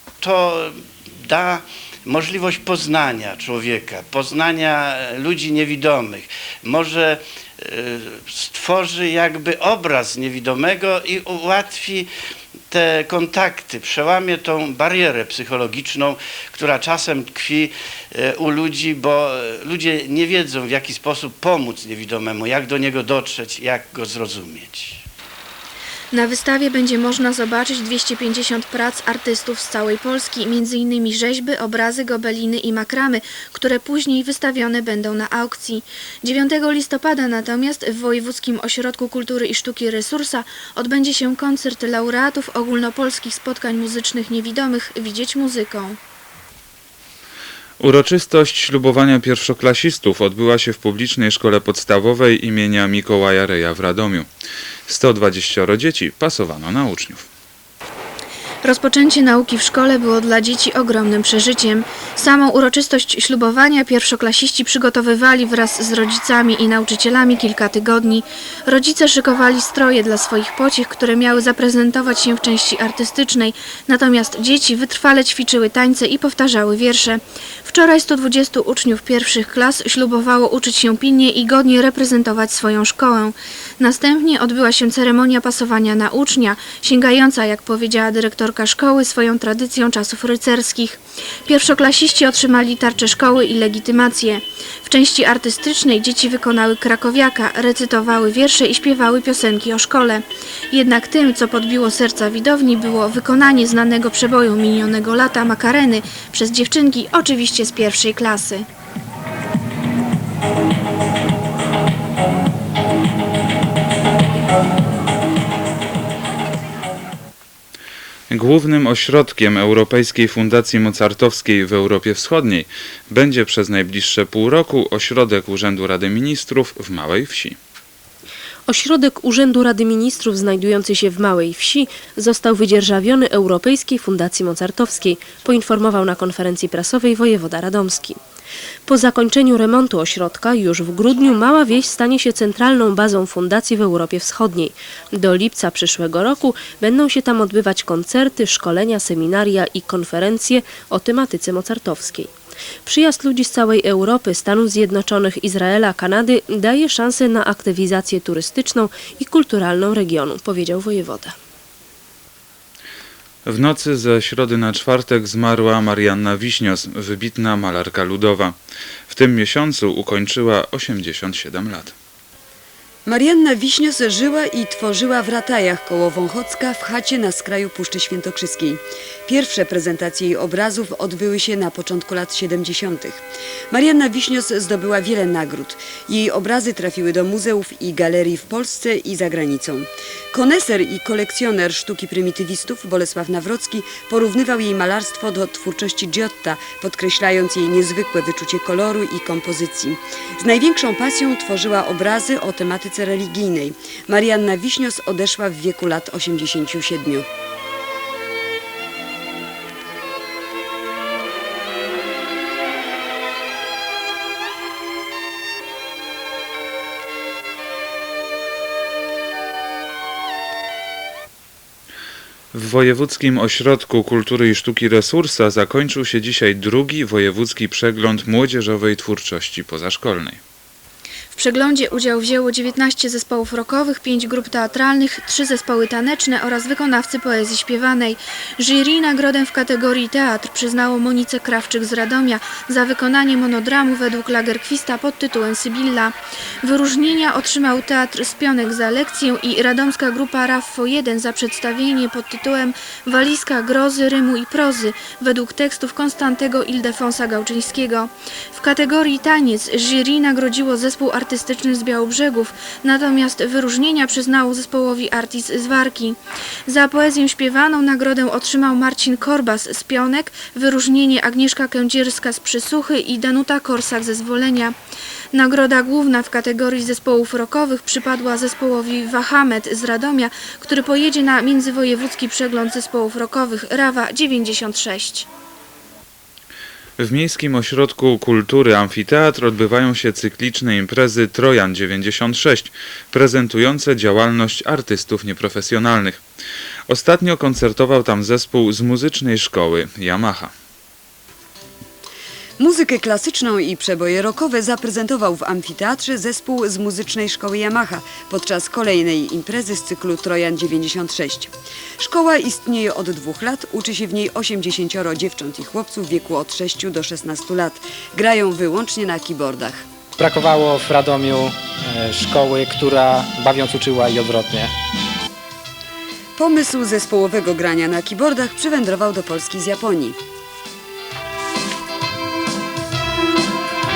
to da możliwość poznania człowieka, poznania ludzi niewidomych. Może e, stworzy jakby obraz niewidomego i ułatwi te kontakty, przełamie tą barierę psychologiczną, która czasem tkwi e, u ludzi, bo e, ludzie nie wiedzą w jaki sposób pomóc niewidomemu, jak do niego dotrzeć, jak go zrozumieć. Na wystawie będzie można zobaczyć 250 prac artystów z całej Polski, m.in. rzeźby, obrazy, gobeliny i makramy, które później wystawione będą na aukcji. 9 listopada natomiast w Wojewódzkim Ośrodku Kultury i Sztuki Resursa odbędzie się koncert laureatów ogólnopolskich spotkań muzycznych niewidomych Widzieć muzyką. Uroczystość ślubowania pierwszoklasistów odbyła się w publicznej szkole podstawowej imienia Mikołaja Reja w Radomiu. 120 dzieci pasowano na uczniów. Rozpoczęcie nauki w szkole było dla dzieci ogromnym przeżyciem. Samą uroczystość ślubowania pierwszoklasiści przygotowywali wraz z rodzicami i nauczycielami kilka tygodni. Rodzice szykowali stroje dla swoich pociech, które miały zaprezentować się w części artystycznej, natomiast dzieci wytrwale ćwiczyły tańce i powtarzały wiersze. Wczoraj 120 uczniów pierwszych klas ślubowało uczyć się pilnie i godnie reprezentować swoją szkołę. Następnie odbyła się ceremonia pasowania na ucznia, sięgająca, jak powiedziała dyrektorka szkoły, swoją tradycją czasów rycerskich. Pierwszoklasiści otrzymali tarcze szkoły i legitymację. W części artystycznej dzieci wykonały krakowiaka, recytowały wiersze i śpiewały piosenki o szkole. Jednak tym, co podbiło serca widowni, było wykonanie znanego przeboju minionego lata Makareny przez dziewczynki, oczywiście z pierwszej klasy. Głównym ośrodkiem Europejskiej Fundacji Mozartowskiej w Europie Wschodniej będzie przez najbliższe pół roku ośrodek Urzędu Rady Ministrów w Małej Wsi. Ośrodek Urzędu Rady Ministrów znajdujący się w Małej Wsi został wydzierżawiony Europejskiej Fundacji Mozartowskiej, poinformował na konferencji prasowej wojewoda radomski. Po zakończeniu remontu ośrodka już w grudniu Mała Wieś stanie się centralną bazą fundacji w Europie Wschodniej. Do lipca przyszłego roku będą się tam odbywać koncerty, szkolenia, seminaria i konferencje o tematyce mozartowskiej. Przyjazd ludzi z całej Europy, Stanów Zjednoczonych, Izraela, Kanady daje szansę na aktywizację turystyczną i kulturalną regionu, powiedział wojewoda. W nocy ze środy na czwartek zmarła Marianna Wiśnios, wybitna malarka ludowa. W tym miesiącu ukończyła 87 lat. Marianna Wiśnios żyła i tworzyła w Ratajach koło Wąchocka w chacie na skraju Puszczy Świętokrzyskiej. Pierwsze prezentacje jej obrazów odbyły się na początku lat 70. Marianna Wiśnios zdobyła wiele nagród. Jej obrazy trafiły do muzeów i galerii w Polsce i za granicą. Koneser i kolekcjoner sztuki prymitywistów Bolesław Nawrocki porównywał jej malarstwo do twórczości Giotta, podkreślając jej niezwykłe wyczucie koloru i kompozycji. Z największą pasją tworzyła obrazy o tematyce religijnej. Marianna Wiśnios odeszła w wieku lat 87. W Wojewódzkim Ośrodku Kultury i Sztuki Resursa zakończył się dzisiaj drugi wojewódzki przegląd młodzieżowej twórczości pozaszkolnej. W przeglądzie udział wzięło 19 zespołów rockowych, 5 grup teatralnych, 3 zespoły taneczne oraz wykonawcy poezji śpiewanej. Jury nagrodę w kategorii teatr przyznało Monice Krawczyk z Radomia za wykonanie monodramu według Lagerkwista pod tytułem Sybilla. Wyróżnienia otrzymał Teatr Spionek za lekcję i radomska grupa Raffo 1 za przedstawienie pod tytułem Walizka grozy, rymu i prozy według tekstów Konstantego Ildefonsa Gałczyńskiego. W kategorii taniec jury nagrodziło zespół artystyczny z Białobrzegów, natomiast wyróżnienia przyznało zespołowi Artis z Warki. Za poezję śpiewaną nagrodę otrzymał Marcin Korbas z Pionek, wyróżnienie Agnieszka Kędzierska z Przysuchy i Danuta Korsak ze Zwolenia. Nagroda główna w kategorii zespołów rockowych przypadła zespołowi Wahamet z Radomia, który pojedzie na międzywojewódzki przegląd zespołów rockowych Rawa 96. W Miejskim Ośrodku Kultury Amfiteatr odbywają się cykliczne imprezy Trojan 96, prezentujące działalność artystów nieprofesjonalnych. Ostatnio koncertował tam zespół z muzycznej szkoły Yamaha. Muzykę klasyczną i przeboje rockowe zaprezentował w amfiteatrze zespół z muzycznej szkoły Yamaha podczas kolejnej imprezy z cyklu Trojan 96. Szkoła istnieje od dwóch lat, uczy się w niej 80 dziewcząt i chłopców w wieku od 6 do 16 lat. Grają wyłącznie na keyboardach. Brakowało w Radomiu e, szkoły, która bawiąc uczyła i odwrotnie. Pomysł zespołowego grania na keyboardach przywędrował do Polski z Japonii.